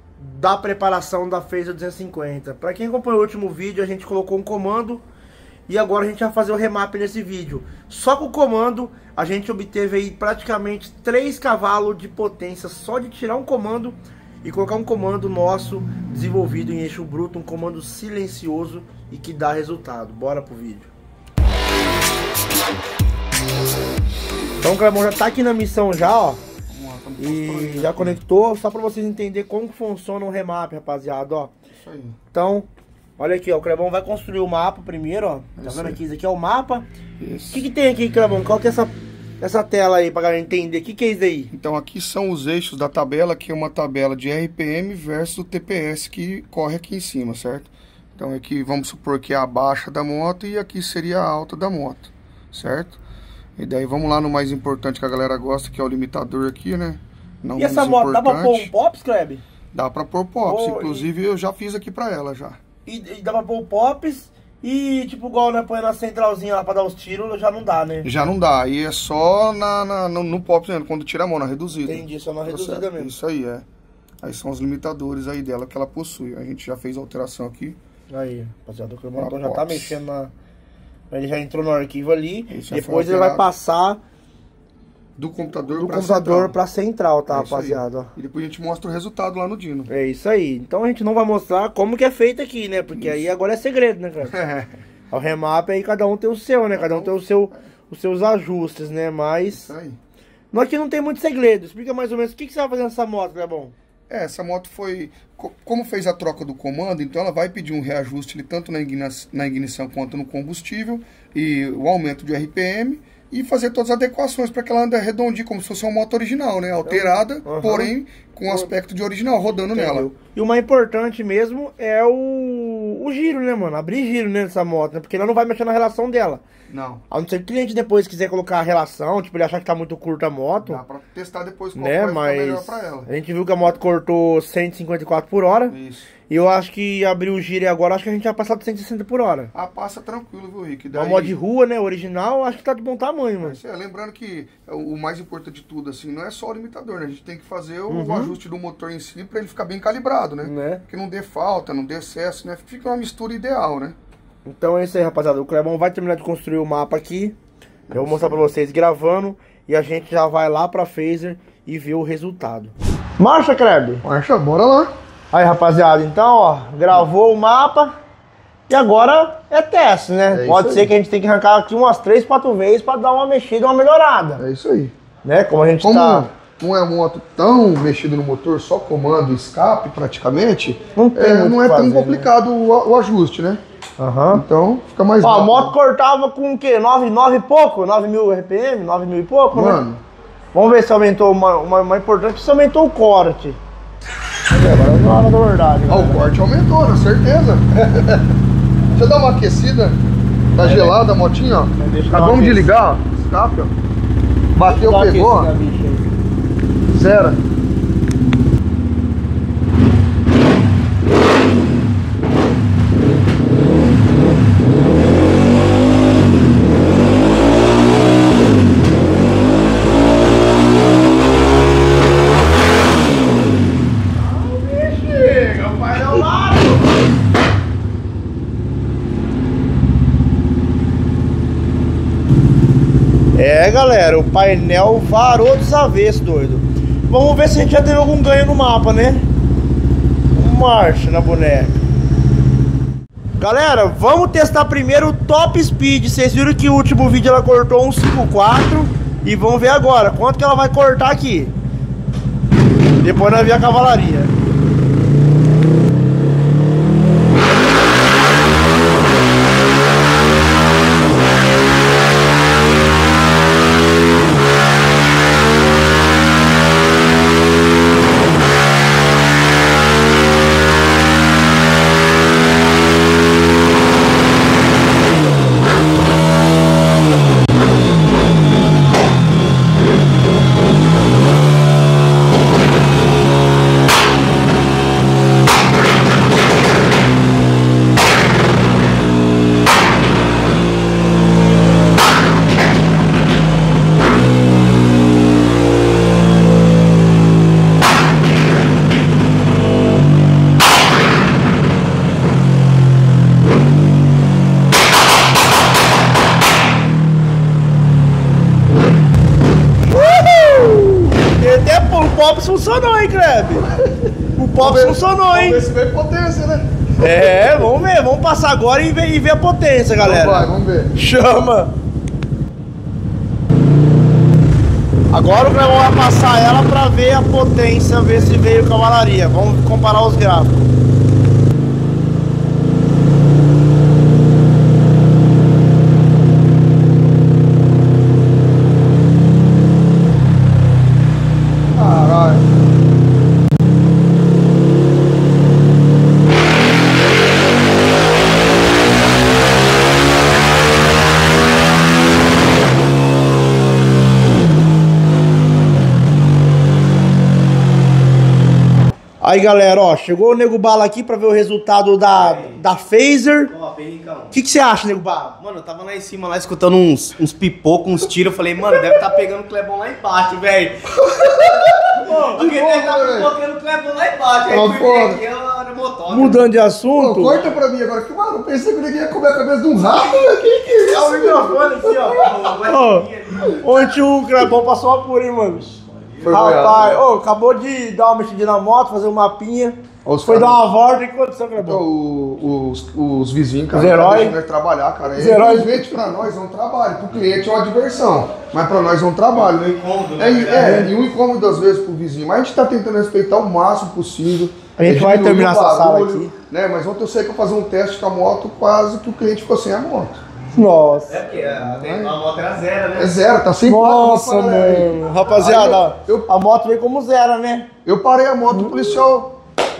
da preparação da Phaser 250. Para quem acompanhou o último vídeo, a gente colocou um comando e agora a gente vai fazer o remap nesse vídeo. Só com o comando a gente obteve aí praticamente 3 cavalos de potência só de tirar um comando e colocar um comando nosso desenvolvido em eixo bruto, um comando silencioso e que dá resultado. Bora pro vídeo. Então o Clemão já tá aqui na missão já, ó. E já conectou, só pra vocês entenderem como funciona o remap, rapaziada, ó. Isso aí. Então, olha aqui, ó, o Clebão vai construir o mapa primeiro, ó. Tá vendo aqui? Isso aqui é o mapa. O Isso. que, que tem aqui, Clebão? Qual que é essa, essa tela aí pra galera entender? O que, que é isso aí? Então aqui são os eixos da tabela, que é uma tabela de RPM versus o TPS que corre aqui em cima, certo? Então aqui vamos supor que é a baixa da moto e aqui seria a alta da moto, certo? E daí vamos lá no mais importante que a galera gosta, que é o limitador aqui, né? Não E essa moto, dá pra pôr um importante. Pops, Kleb? Dá pra pôr pops, Oh, inclusive eu já fiz aqui pra ela já. E, e dá pra pôr Pops e, tipo, igual, né, põe na centralzinha lá pra dar os tiros, já não dá, né? Já não dá, aí é só na, na- no, no pops mesmo, quando tira a mão, na reduzida. Entendi, só na Tá reduzida mesmo. Isso aí, é. Aí são os limitadores aí dela que ela possui. A gente já fez a alteração aqui. Aí, rapaziada, o então já tá Pops. mexendo na... Ele já entrou no arquivo ali, Isso, já depois ele vai passar Do computador do pra computador central. pra central, tá, É isso rapaziada. E depois a gente mostra o resultado lá no Dino. É isso aí. Então a gente não vai mostrar como que é feito aqui, né? Porque aí agora é segredo, né, cara? O remap aí cada um tem o seu, né? Cada um tem o seu, os seus ajustes, né? Mas Isso aí. nós aqui não tem muito segredo. Explica mais ou menos o que, que você vai fazer nessa moto, Clebão. É, essa moto foi. co- Como fez a troca do comando, então ela vai pedir um reajuste tanto na ignição quanto no combustível, e o aumento de RPM, e fazer todas as adequações para que ela ande redondinha, como se fosse uma moto original, né? Alterada, porém com aspecto de original, rodando nela. Entendeu? E o mais importante mesmo é o, o giro, né, mano? Abrir giro né, nessa moto, né? Porque ela não vai mexer na relação dela. Não. A não ser que o cliente depois quiser colocar a relação, tipo, ele achar que tá muito curta a moto. Dá pra testar depois qual né, vai ficar melhor mas pra ela. a gente viu que a moto cortou 154 por hora. Isso. E eu acho que abrir o giro agora, acho que a gente vai passar de 160 por hora. Ah, passa tranquilo, viu, Rick? Uma Daí- moto de rua, né? Original, acho que tá de bom tamanho, mano. É, lembrando que o o mais importante de tudo, assim, não é só o limitador, né? A gente tem que fazer o Uhum. ajuste do motor em si pra ele ficar bem calibrado, né? Né? Que não dê falta, não dê excesso, né? Fica uma mistura ideal, né? Então é isso aí, rapaziada. O Clebão vai terminar de construir o mapa aqui. Eu vou mostrar pra vocês gravando. E a gente já vai lá pra Phaser e ver o resultado. Marcha, Kleb! Marcha, bora lá. Aí, rapaziada, então, ó, gravou o mapa. E agora é teste, né? É Pode aí. ser que a gente tenha que arrancar aqui umas 3, 4 vezes pra dar uma mexida, uma melhorada. É isso aí. Né? Como a gente Como tá. não é moto tão mexida no motor, só comando escape praticamente, Não tem é, não é que tão fazer, né? complicado o, o ajuste, né? Aham. Então fica mais Ó, a moto cortava com o quê? 9, 9 e pouco? 9 mil RPM? 9 mil e pouco, né? Mano, Vamos ver se aumentou uma, uma, uma importante, se aumentou o corte. Ver, agora na hora da verdade. ó, o galera. corte aumentou, na certeza. Deixa eu dar uma aquecida. Tá gelada a motinha, ó. Acabamos de ligar, ó. Escape, ó. Bateu, pegou, ó. Zero. Galera, o painel varou dos avessos, doido. Vamos ver se a gente já teve algum ganho no mapa, né? Marcha na boneca. Galera, vamos testar primeiro o top speed. Vocês viram que o último vídeo ela cortou um 5.4 e vamos ver agora quanto que ela vai cortar aqui. Depois nós vemos a cavalaria. Funcionou, hein, Kleber? O Pops funcionou, hein? Vamos ver se vem potência, né? É, vamos ver. Vamos passar agora e ver, e ver a potência, galera. Então vai, vamos ver. Chama! Agora o Clebão vai passar ela pra ver a potência, ver se veio cavalaria. Vamos comparar os gráficos. Aí galera, ó, chegou o Nego Bala aqui pra ver o resultado da, da Phaser. Ó, Perricão. O que, que você acha, Nego Bala? Mano, eu tava lá em cima, lá escutando uns, uns pipocos, uns tiros. Eu falei, mano, deve tá pegando o Clebão lá embaixo, velho. Porque deve tá velho. pipocando o Clebão lá embaixo. Aí Tá fui ver foda. aqui, era motor. Mudando de Pô, assunto. corta pra mim agora, que mano, eu pensei que ninguém ia comer a cabeça de um rato, velho. Que que é Olha o isso? microfone aqui, ó. Ó, Ontem o Clebão passou uma pura, hein, mano? Foi Rapaz, ô, acabou de dar uma mexidinha na moto, fazer um mapinha. Os Foi dar caras- uma volta e o que Clebão? Então, o- os, os vizinhos, cara, Os heróis. nós trabalhar, cara. Os heróis. Infelizmente, pra nós é um trabalho. Pro cliente é uma diversão. Mas pra nós é um trabalho, né? incômodo, É, né? é, e um incômodo às vezes pro vizinho. Mas a gente tá tentando respeitar o máximo possível. A gente É vai terminar essa sala aqui. Né? Mas ontem eu sei que eu fazer um teste com a moto, quase que o cliente ficou sem a moto. Nossa. É porque a, a moto era zero, né? É zero, tá sem Nossa, placa, aí. mano. Rapaziada, Aí eu- a moto veio como zero, né? Eu parei a moto, o policial.